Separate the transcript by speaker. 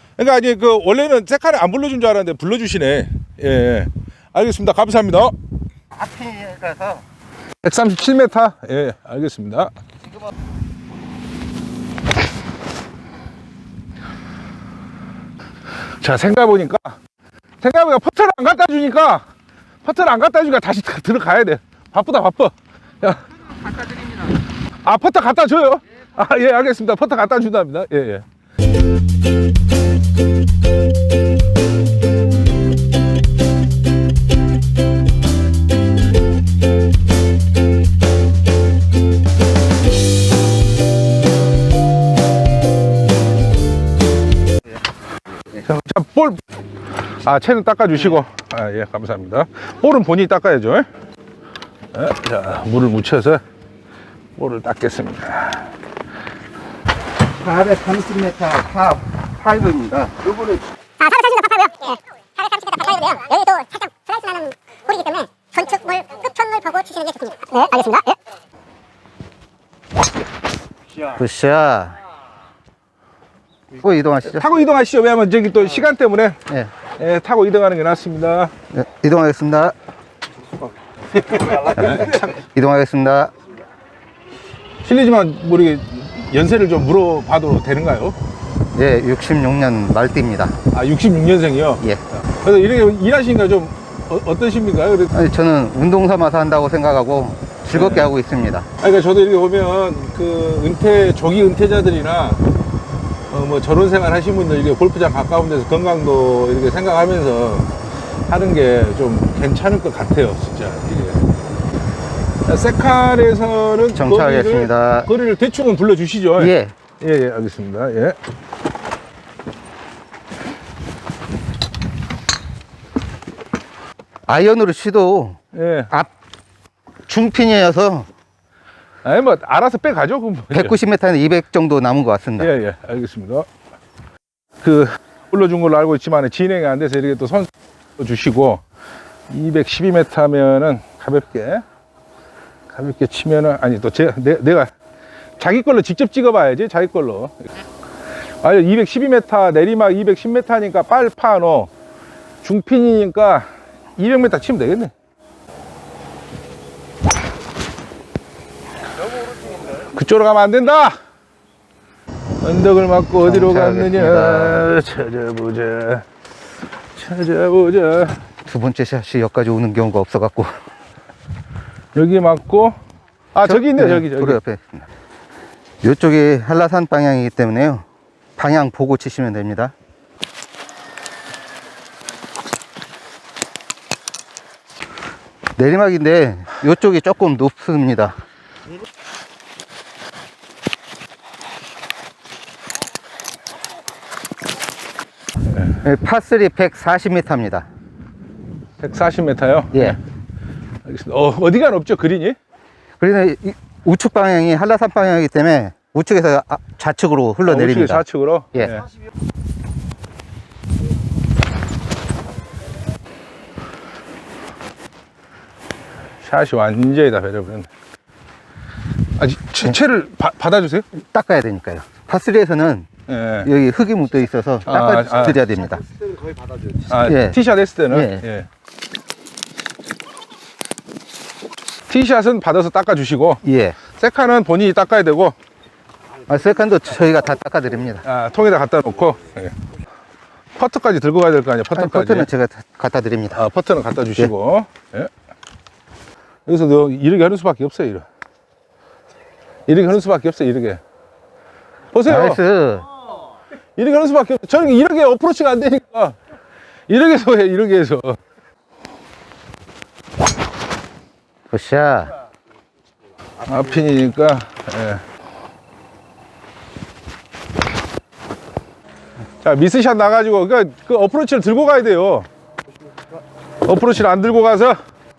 Speaker 1: 그러니까 아니 그 원래는 세카를 안 불러준 줄 알았는데 불러주시네. 예, 예. 알겠습니다. 감사합니다.
Speaker 2: 앞에 가서
Speaker 1: 137m. 예, 알겠습니다.
Speaker 2: 지금은
Speaker 1: 자, 생각해보니까 생각해보니까 퍼트를 안 갖다 주니까 퍼트를 안 갖다 주니까 다시 들- 들어가야 돼. 바쁘다, 바빠. 야.
Speaker 2: 갖다 드립니다.
Speaker 1: 아, 퍼터 갖다 줘요? 아, 예, 알겠습니다. 퍼터 갖다 준답니다. 예, 예. 자, 볼. 아, 채는 닦아주시고. 아, 예, 감사합니다. 볼은 본인이 닦아야죠. 예, 자, 물을 묻혀서 볼을 닦겠습니다.
Speaker 2: 430m 파 5입니다. 요거는
Speaker 3: 아, 430m 파파고요. 예. 430m 파파인데요. 여기도 살짝 슬라이스 나는 홀이기 때문에 건축물 끝편을 보고 치시는 게 좋습니다. 네, 알겠습니다. 예.
Speaker 2: 굿샷. 또 이동하시죠.
Speaker 1: 타고 이동하시죠. 왜냐면 저기 또 시간 때문에
Speaker 2: 예.
Speaker 1: 예, 타고 이동하는 게 낫습니다.
Speaker 2: 네, 이동하겠습니다. 이동하겠습니다.
Speaker 1: 실례지만 우리 연세를 좀 물어봐도 되는가요?
Speaker 2: 예, 66년 말띠입니다.
Speaker 1: 아, 66년생이요.
Speaker 2: 예.
Speaker 1: 그래서 이렇게 일하시니까 좀 어, 어떠십니까? 그래-
Speaker 2: 아니, 저는 운동 삼아서 한다고 생각하고 즐겁게 하고 있습니다.
Speaker 1: 아니, 그러니까 저도 이렇게 보면 그 은퇴 조기 은퇴자들이나 어, 뭐 결혼 생활 하신 분들 이렇게 골프장 가까운 데서 건강도 이렇게 생각하면서 하는 게 좀 괜찮을 것 같아요, 진짜. 이게. 세칸에서는
Speaker 2: 정차하겠습니다.
Speaker 1: 거리를, 거리를 대충은 불러주시죠.
Speaker 2: 예.
Speaker 1: 예, 예, 알겠습니다. 예.
Speaker 2: 아이언으로 치도
Speaker 1: 예.
Speaker 2: 앞 중핀이어서
Speaker 1: 아니, 뭐, 알아서 빼가죠. 그럼.
Speaker 2: 190m에는 200 정도 남은 것 같습니다.
Speaker 1: 예, 예, 알겠습니다. 그, 불러준 걸로 알고 있지만 진행이 안 돼서 이렇게 또 선수 주시고, 212m 하면은 가볍게, 가볍게 치면은, 아니, 또 제, 내, 내가 자기 걸로 직접 찍어봐야지, 자기 걸로. 아니, 212m, 내리막 210m니까 빨파노, 중핀이니까 200m 치면 되겠네. 그쪽으로 가면 안 된다! 언덕을 맞고 어디로 갔느냐 찾아보자 찾아보자
Speaker 2: 두 번째 샷이 여기까지 오는 경우가 없어갖고.
Speaker 1: 여기 맞고 아
Speaker 2: 저-
Speaker 1: 저기 있네
Speaker 2: 네,
Speaker 1: 저기 저기
Speaker 2: 도로 옆에. 이쪽이 한라산 방향이기 때문에요. 방향 보고 치시면 됩니다. 내리막인데 이쪽이 조금 높습니다. 네, 파3 140m입니다.
Speaker 1: 140m요
Speaker 2: 예.
Speaker 1: 알겠습니다 어, 어디가 높죠 그린이
Speaker 2: 이 우측 방향이 한라산 방향이기 때문에 우측에서 아- 좌측으로 흘러내립니다.
Speaker 1: 좌측으로
Speaker 2: 예.
Speaker 1: 샷이 완전히 다 배려버렸네 아 채, 채를 바- 받아주세요
Speaker 2: 닦아야 되니까요. 파3에서는
Speaker 1: 예.
Speaker 2: 여기 흙이 묻어 있어서
Speaker 1: 아,
Speaker 2: 닦아
Speaker 1: 아.
Speaker 2: 드려야 됩니다.
Speaker 1: 아,
Speaker 2: 예.
Speaker 1: 티샷 했을 때는
Speaker 2: 예.
Speaker 1: 예. 티샷은 받아서 닦아주시고
Speaker 2: 예.
Speaker 1: 세카는 본인이 닦아야 되고
Speaker 2: 아, 세컨도 저희가 다 닦아 드립니다.
Speaker 1: 아, 통에다 갖다 놓고 예. 퍼터까지 들고 가야 될 거 아니에요 퍼터까지
Speaker 2: 퍼트는 제가 다 갖다 드립니다.
Speaker 1: 아, 퍼터는 갖다 주시고 예. 여기서 너 이렇게 하는 수밖에 없어요 이렇게 이렇게 하는 수밖에 없어요 이렇게 보세요
Speaker 2: 나이스.
Speaker 1: 이렇게 하는 수밖에 없어요 저는 이렇게 어프로치가 안 되니까 이렇게 해서 해 이렇게 해서
Speaker 2: 굿샷.
Speaker 1: 앞핀이니까 예. 자 미스샷 나가지고 그, 그 어프로치를 들고 가야 돼요 어프로치를 안 들고 가서